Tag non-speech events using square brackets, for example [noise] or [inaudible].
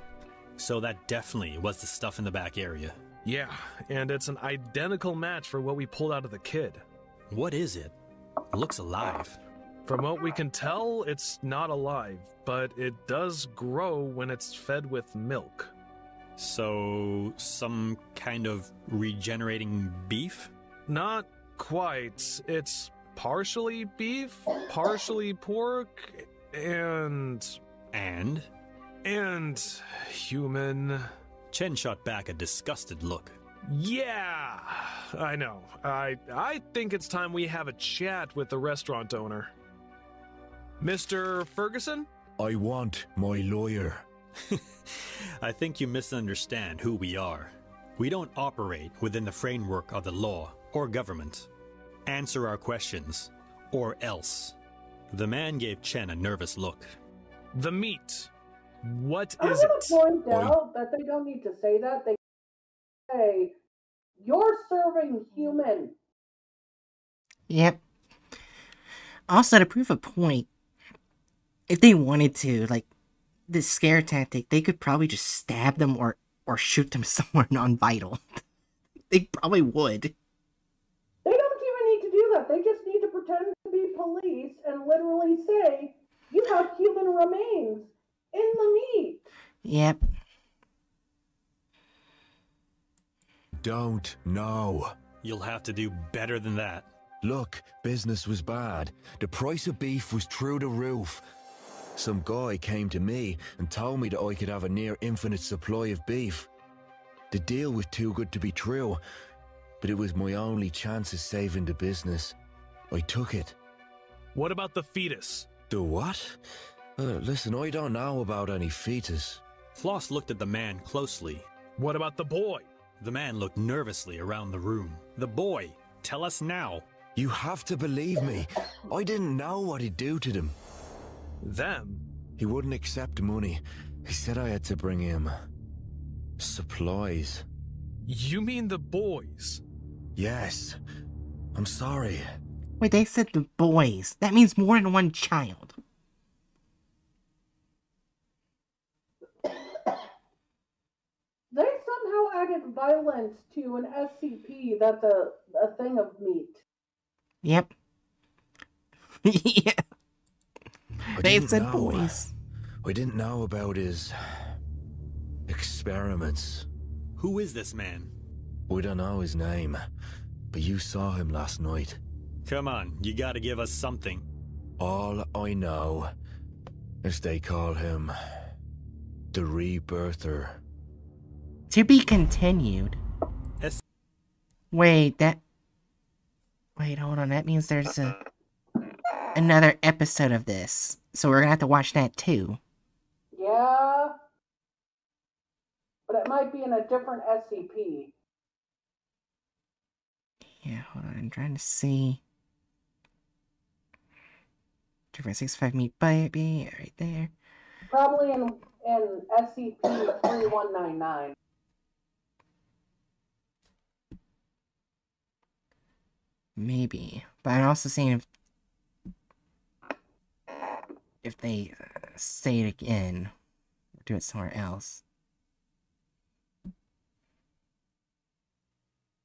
So that definitely was the stuff in the back area. Yeah, and it's an identical match for what we pulled out of the kid. What is it? Looks alive. From what we can tell, it's not alive, but it does grow when it's fed with milk. So, some kind of regenerating beef? Not quite. It's partially beef, partially pork, and. And? and human. Chen shot back a disgusted look. Yeah, I know. I I think it's time we have a chat with the restaurant owner. Mr. Ferguson? I want my lawyer. [laughs] I think you misunderstand who we are. We don't operate within the framework of the law or government. Answer our questions, or else. The man gave Chen a nervous look. The meat. What I'm is going it? to point Why- out that they don't need to say that. They say, you're serving human. Yep. Also, to prove a point, if they wanted to, like, this scare tactic, they could probably just stab them or, or shoot them [laughs] somewhere non-vital. they probably would. They don't even need to do that. They just need to pretend to be police and literally say, you have human remains in the meat. Yep. Don't know. You'll have to do better than that. Look, business was bad. The price of beef was through the roof. Some guy came to me and told me that I could have a near infinite supply of beef. The deal was too good to be true, but it was my only chance of saving the business. I took it. What about the fetus? The what? Uh, listen, I don't know about any fetus. Klaus looked at the man closely. What about the boy? The man looked nervously around the room. The boy! Tell us now! You have to believe me. I didn't know what he'd do to them. Them? He wouldn't accept money. He said I had to bring him supplies. You mean the boys? Yes. I'm sorry. Wait, they said the boys. That means more than one child. They somehow added violence to an SCP that's a, a thing of meat. Yep. [laughs] yeah. I They said know. boys. We didn't know about his experiments. Who is this man? We don't know his name, but you saw him last night. Come on, you gotta give us something. All I know is they call him the Rebirther. To be continued. S- Wait, that. Wait, hold on. That means there's a another episode of this, so we're gonna have to watch that too. Yeah. But it might be in a different SCP. Yeah, hold on. I'm trying to see. Five six five meat baby right there. Probably in, in SCP 3199. Maybe, but I'm also seeing if if they uh, say it again or do it somewhere else.